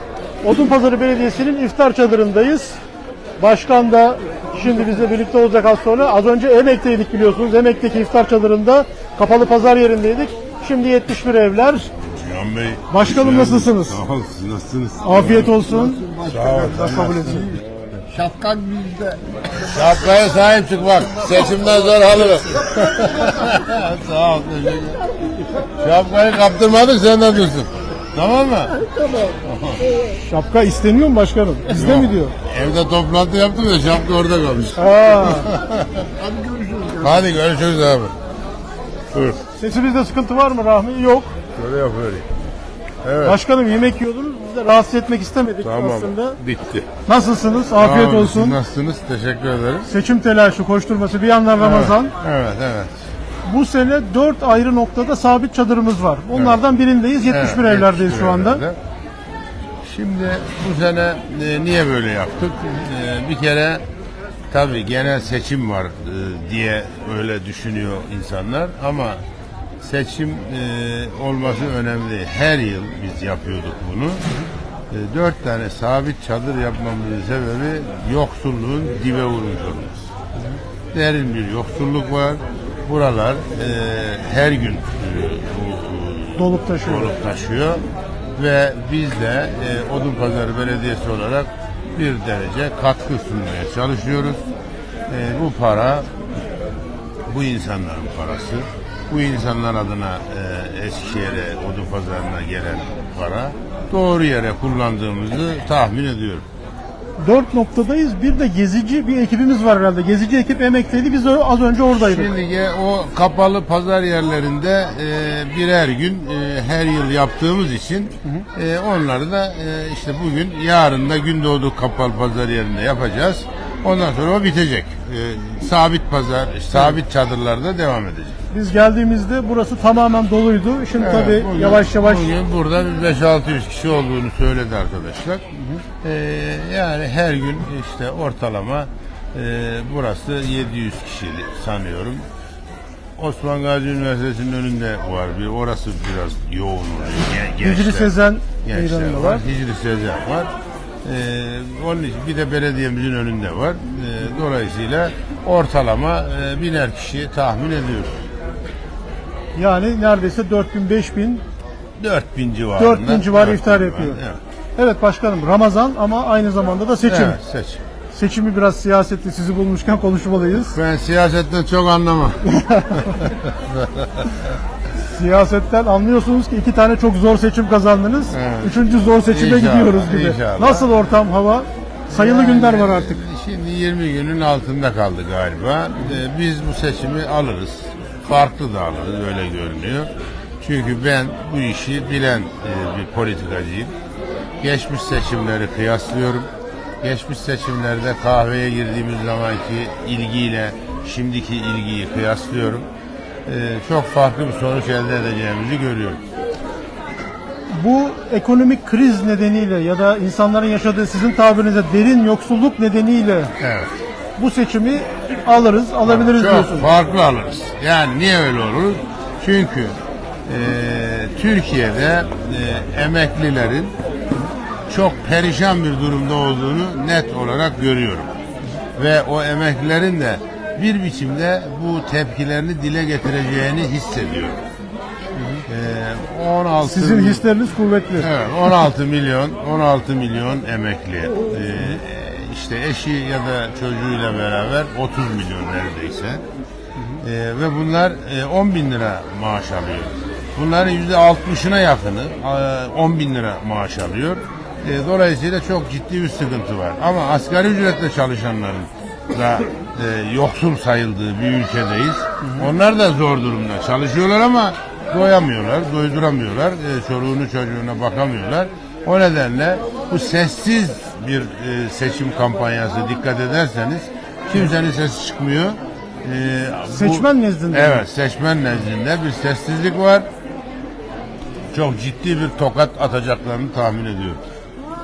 Odunpazarı Belediyesi'nin iftar çadırındayız. Başkan da şimdi bizle birlikte olacak az sonra. Az önce Emek'teydik biliyorsunuz. Emek'teki iftar çadırında kapalı pazar yerindeydik. Şimdi 71 evler. Can Bey. Başkanım nasılsınız? Sağ olun, siz nasılsınız? Afiyet olsun. Sağ olun. Allah kabul etsin. Şapkan bizde. Şapkaya sahip çık bak. Seçimden sonra alırım. Sağ ol. Şapkayı kaptırmadık sen de dursun. Tamam mı? Şapka isteniyor mu başkanım? Bizde mi diyor? Evde toplantı yaptık da şapka orada kalmış. Aa, Hadi görüşürüz abi. Buyur. sesimizde sıkıntı var mı Rahmi? Yok. Şöyle yap öyle. Evet. Başkanım yemek yiyordunuz. Biz de rahatsız etmek istemedik Tamam. aslında. Bitti. Nasılsınız? Afiyet olun, olsun. Nasılsınız? Teşekkür ederim. Seçim telaşı, koşturması bir yandan Ramazan. Evet, evet. Bu sene dört ayrı noktada sabit çadırımız var. Onlardan birindeyiz. 71 Evet, evlerdeyiz 71 şu anda. evlerde. Şimdi bu sene e, niye böyle yaptık? E, bir kere tabii genel seçim var e, diye öyle düşünüyor insanlar ama seçim e, olması önemli. Her yıl biz yapıyorduk bunu. E, dört tane sabit çadır yapmamızın sebebi yoksulluğun dibe vurmuş olması. Derin bir yoksulluk var. Buralar e, her gün e, bu, Dolup taşıyor. olup taşıyor ve biz de e, Odunpazarı Belediyesi olarak bir derece katkı sunmaya çalışıyoruz. E, bu para bu insanların parası. Bu insanlar adına e, Eskişehir'e, Odunpazarı'na gelen para doğru yere kullandığımızı tahmin ediyorum. Dört noktadayız. Bir de gezici bir ekibimiz var herhalde. Gezici ekip emekteydi. Biz az önce oradaydık. Şimdi o kapalı pazar yerlerinde e, birer gün e, her yıl yaptığımız için e, onları da e, işte bugün yarın da Gündoğdu kapalı pazar yerinde yapacağız. Ondan sonra o bitecek. E, sabit pazar, sabit çadırlarda devam edecek. Biz geldiğimizde burası tamamen doluydu. Şimdi Evet, tabii bugün- yavaş yavaş Bugün burada bir 5-600 kişi olduğunu söyledi arkadaşlar. E, yani her gün işte ortalama e, burası 700 kişi sanıyorum. Osman Gazi Üniversitesi'nin önünde var bir. Orası biraz yoğun oluyor. Gen- Gençler, Hicri Sezen gençler meydanında var. var. Hicri Sezen var. Ee, onun için bir de belediyemizin önünde var. Ee, dolayısıyla ortalama e, biner kişi tahmin ediyoruz. Yani neredeyse 4000 5000 4000 civarında. 4000 civarı 4000 iftar yapıyor. Evet, Evet başkanım Ramazan ama aynı zamanda da seçim. evet seçim. Seçimi biraz siyasetli sizi bulmuşken konuşmalıyız. Ben siyasetten çok anlamam. Siyasetten anlıyorsunuz ki iki tane çok zor seçim kazandınız. Evet. Üçüncü zor seçime İnşallah, gidiyoruz gibi. inşallah. Nasıl ortam, hava? Sayılı günler var artık. Şimdi 20 günün altında kaldı galiba. Ee, Biz bu seçimi alırız. Farklı da alırız öyle görünüyor. Çünkü ben bu işi bilen e, bir politikacıyım. Geçmiş seçimleri kıyaslıyorum. Geçmiş seçimlerde kahveye girdiğimiz zamanki ilgiyle şimdiki ilgiyi kıyaslıyorum. Ee, Çok farklı bir sonuç elde edeceğimizi görüyorum. Bu ekonomik kriz nedeniyle ya da insanların yaşadığı sizin tabirinizde derin yoksulluk nedeniyle Evet. bu seçimi alırız, alabiliriz Çok diyorsunuz. farklı alırız. Yani niye öyle olur? Çünkü e, Türkiye'de e, emeklilerin çok perişan bir durumda olduğunu net olarak görüyorum. Ve o emeklilerin de bir biçimde bu tepkilerini dile getireceğini hissediyorum. E, 16 Sizin hisleriniz kuvvetli. Evet, 16 milyon 16 milyon emekli. Ee, işte eşi ya da çocuğuyla beraber 30 milyon neredeyse. Ee, ve bunlar e, 10 bin lira maaş alıyor. Bunların yüzde 60'ına yakını e, 10 bin lira maaş alıyor. E, dolayısıyla çok ciddi bir sıkıntı var. Ama asgari ücretle çalışanların da e, yoksul sayıldığı bir ülkedeyiz. Onlar da zor durumda. Çalışıyorlar ama doyamıyorlar, doyduramıyorlar. E, çoluğunu çocuğuna bakamıyorlar. O nedenle bu sessiz bir e, seçim kampanyası dikkat ederseniz kimsenin sesi çıkmıyor. E, bu- Seçmen nezdinde? Evet, seçmen nezdinde bir sessizlik var. Çok ciddi bir tokat atacaklarını tahmin ediyorum.